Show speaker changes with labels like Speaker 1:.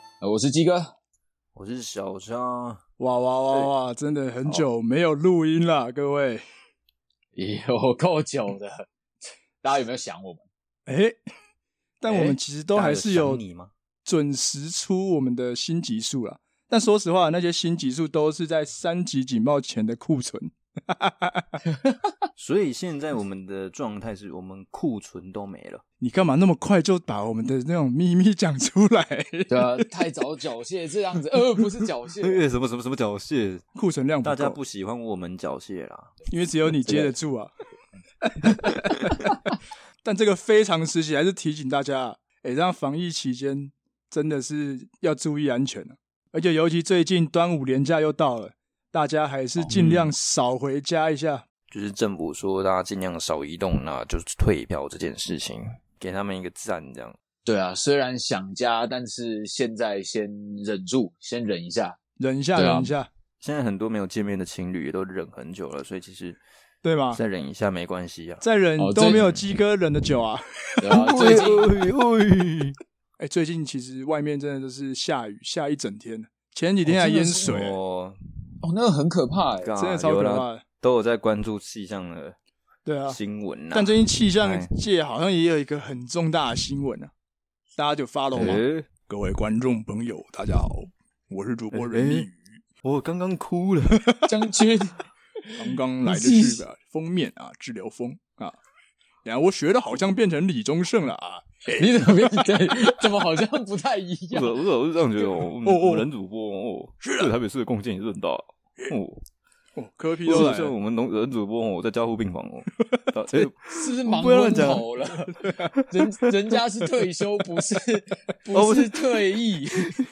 Speaker 1: 呃我是鸡哥，
Speaker 2: 我是小张，
Speaker 3: 哇哇哇哇，真的很久没有录音了，各位。
Speaker 1: 有够久的，大家有没有想我们？
Speaker 3: 哎，但我们
Speaker 2: 哎
Speaker 3: 其实都
Speaker 2: 大家
Speaker 3: 还
Speaker 2: 有
Speaker 3: 是哦有
Speaker 2: 想你吗？
Speaker 3: 准时出我们的新集数啦。但说实话，那些新集数都是在三级警报前的库存。
Speaker 2: 所以现在我们的状态是我们库存都没了，
Speaker 3: 你干嘛那么快就把我们的那种秘密讲出来？
Speaker 1: 对啊，太早缴械这样子，呃，不是缴械，
Speaker 2: 哎什么什么什么缴械，
Speaker 3: 库存量不
Speaker 2: 大
Speaker 3: 够，
Speaker 2: 家不喜欢我们缴械啦。
Speaker 3: 因为只有你接得住啊。 但这个非常时期还是提醒大家啊，哎、这样防疫期间真的是要注意安全啊。而且尤其最近端午连假又到了，大家还
Speaker 1: 哦
Speaker 3: 是尽
Speaker 1: 嗯
Speaker 3: 量少回家一下。
Speaker 2: 就是政府说大家尽量少移动，那就是退票这件事情，给他们一个赞，这样
Speaker 1: 对啊，虽然想家，但是现在先忍住，先忍一下，
Speaker 3: 忍一下，
Speaker 1: 对啊
Speaker 3: 忍一下，
Speaker 2: 现在很多没有见面的情侣也都忍很久了，所以其实
Speaker 3: 对吧？
Speaker 2: 再忍一下没关系啊。
Speaker 3: 再忍
Speaker 1: 哦
Speaker 3: 都
Speaker 1: 这
Speaker 3: 没有鸡哥忍的久啊！
Speaker 1: 对 啊，最近
Speaker 3: 哎、最近其实外面真的都是下雨，下一整天。前几天还淹水、
Speaker 2: 哦，
Speaker 1: 哦，那个很可怕哎，
Speaker 2: 真
Speaker 3: 真的超可怕的。
Speaker 2: 都有在关注气象的
Speaker 3: 对啊，
Speaker 2: 新闻呐、
Speaker 3: 但最近气象
Speaker 2: 哎
Speaker 3: 界好像也有一个很重大的新闻啊，大家就 follow 吗？
Speaker 2: 诶
Speaker 3: 各位观众朋友，大家好，我是主播任立宇，
Speaker 2: 我刚刚哭了。
Speaker 1: 将军，
Speaker 3: 刚刚来的
Speaker 1: 你
Speaker 3: 是
Speaker 1: 是
Speaker 3: 啊封面啊治疗风啊，然后我学的好像变成李宗盛了啊，
Speaker 1: 你怎么变对？怎么好像不太一
Speaker 2: 我
Speaker 1: 样？
Speaker 2: 我我是这 样觉得哦，我们
Speaker 3: 哦哦
Speaker 2: 我们男主播哦，对台北市的贡献也是很大哦。
Speaker 3: 哦，科比又
Speaker 2: 不
Speaker 3: 来
Speaker 2: 是像
Speaker 3: 了，
Speaker 2: 我们农人主播哦，在加护病房 哦，大哎
Speaker 1: 是不是忙
Speaker 2: 不要乱
Speaker 1: 昏
Speaker 2: 讲
Speaker 1: 头了？人人家是退休，不 是
Speaker 2: 哦
Speaker 1: 不
Speaker 2: 不
Speaker 1: 是
Speaker 2: 是
Speaker 1: 退役，